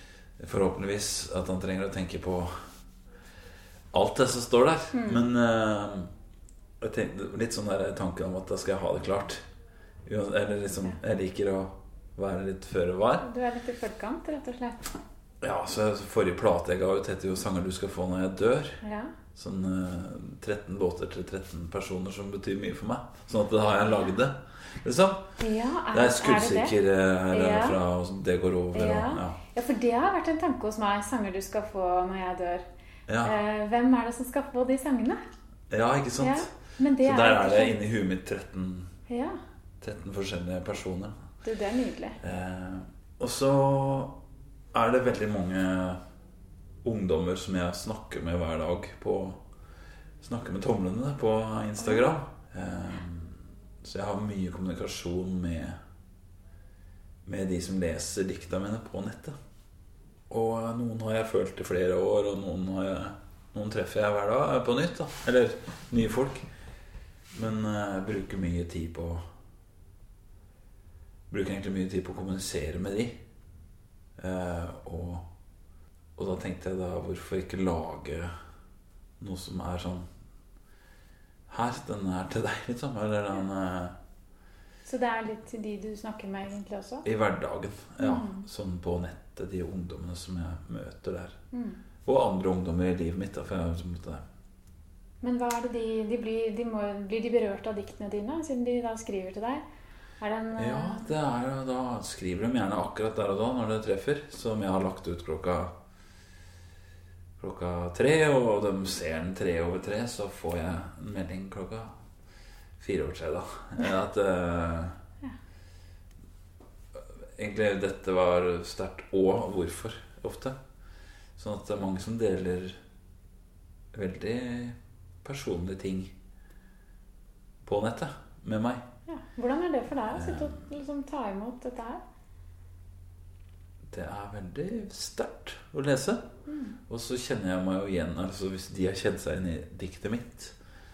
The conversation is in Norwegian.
Forhåpentligvis at han trenger å tenke på alt det som står der. Men uh, jeg tenkte, litt sånn der tanken om at da skal jeg ha det klart. Eller liksom Jeg liker å være litt føre var. Du er litt i forkant, rett og slett. Ja, så Forrige plate jeg ga ut, heter jo 'Sanger du skal få når jeg dør'. Ja. Sånn eh, 13 låter til 13 personer som betyr mye for meg. Sånn at da har jeg lagd det. Liksom. ja er, Det er skuddsikker eh, her Ja. fra og Det går over. Og, Ja. ja. Ja, for det har vært en tanke hos meg. Sanger du skal få når jeg dør. Ja. Eh, hvem er det som skal få de sangene? ja, ikke sant? Ja, men det Så der rett er det slett- inni huet mitt 13, Ja, 13 forskjellige personer. du, det er nydelig. Eh, og så er det veldig mange ungdommer som jeg snakker med hver dag på Snakker med tomlene på Instagram. Eh, så jeg har mye kommunikasjon med Med de som leser dikta mine på nettet. Og noen har jeg følt i flere år, og noen jeg Noen treffer jeg hver dag på nytt, da. Eller nye folk. Men eh, jeg bruker mye tid på Bruker egentlig mye tid på å kommunisere med de. Eh, og, og da tenkte jeg da hvorfor ikke lage noe som er sånn Her, den er til deg, liksom. Eller den eh, Så det er litt til de du snakker med egentlig også? I hverdagen. Ja. Mm. Sånn på nettet. De ungdommene som jeg møter der. Mm. Og andre ungdommer i livet mitt. Da, for jeg er på en Men hva er det de, de, blir, de må, blir de berørt av diktene dine, siden de da skriver til deg? En eh, Ja, det er da skriver de gjerne akkurat der og da når det treffer. Som jeg har lagt ut klokka klokka tre, og de ser den tre over tre, så får jeg en melding klokka fire over tre, da. At eh, Egentlig dette var sterkt, og hvorfor, ofte. Sånn at det er mange som deler veldig personlige ting på nettet med meg. ja. Hvordan er det for deg å sitte og liksom, ta imot dette her? Det er veldig sterkt å lese. Og så kjenner jeg meg jo igjen altså Hvis de har kjent seg inn i diktet mitt,